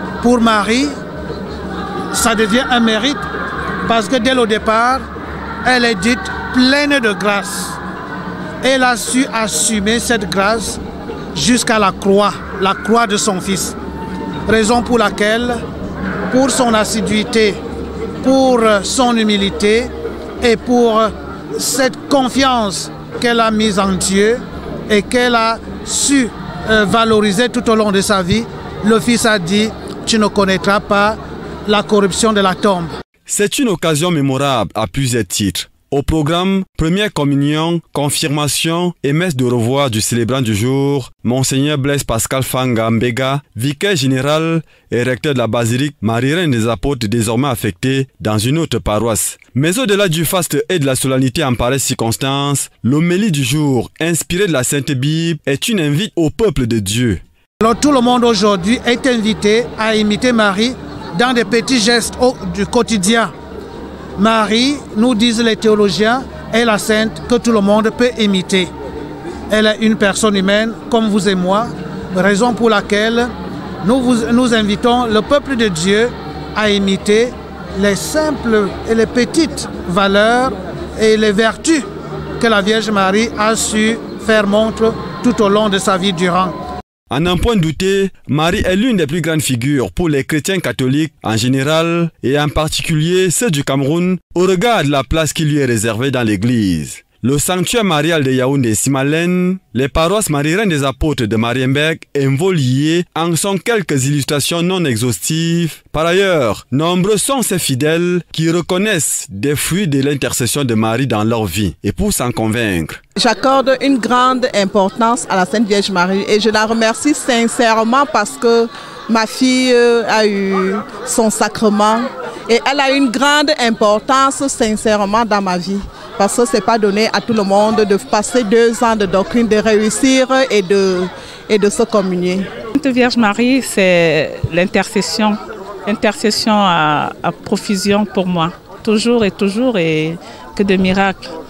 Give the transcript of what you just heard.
Pour Marie, ça devient un mérite parce que dès le départ, elle est dite pleine de grâce. Elle a su assumer cette grâce jusqu'à la croix, la croix de son Fils. Raison pour laquelle, pour son assiduité, pour son humilité et pour cette confiance qu'elle a mise en Dieu et qu'elle a su euh, valoriser tout au long de sa vie, le Fils a dit, tu ne connaîtras pas la corruption de la tombe. C'est une occasion mémorable à plusieurs titres. Au programme, première communion, confirmation et messe de revoir du célébrant du jour, Monseigneur Blaise Pascal Fanga Mbega, vicaire général et recteur de la basilique Marie-Reine des Apôtres désormais affecté dans une autre paroisse. Mais au-delà du faste et de la solennité en pareille circonstance, l'homélie du jour, inspirée de la Sainte Bible, est une invite au peuple de Dieu. Alors tout le monde aujourd'hui est invité à imiter Marie dans des petits gestes du quotidien. Marie, nous disent les théologiens, est la sainte que tout le monde peut imiter. Elle est une personne humaine comme vous et moi, raison pour laquelle nous, nous invitons le peuple de Dieu à imiter les simples et les petites valeurs et les vertus que la Vierge Marie a su faire montre tout au long de sa vie durant. En un point douté, Marie est l'une des plus grandes figures pour les chrétiens catholiques en général et en particulier ceux du Cameroun au regard de la place qui lui est réservée dans l'église. Le sanctuaire marial de Yaoundé Simalen, les paroisses Marie-Reine des Apôtres de Marienberg et Mvolié en sont quelques illustrations non exhaustives. Par ailleurs, nombreux sont ces fidèles qui reconnaissent des fruits de l'intercession de Marie dans leur vie. Et pour s'en convaincre, J'accorde une grande importance à la Sainte Vierge Marie et je la remercie sincèrement parce que ma fille euh, a eu son sacrement et elle a une grande importance sincèrement dans ma vie parce que ce n'est pas donné à tout le monde de passer deux ans de doctrine, de réussir et de, et de se communier. Sainte Vierge Marie, c'est l'intercession, l'intercession à, à profusion pour moi, toujours et toujours et miracles.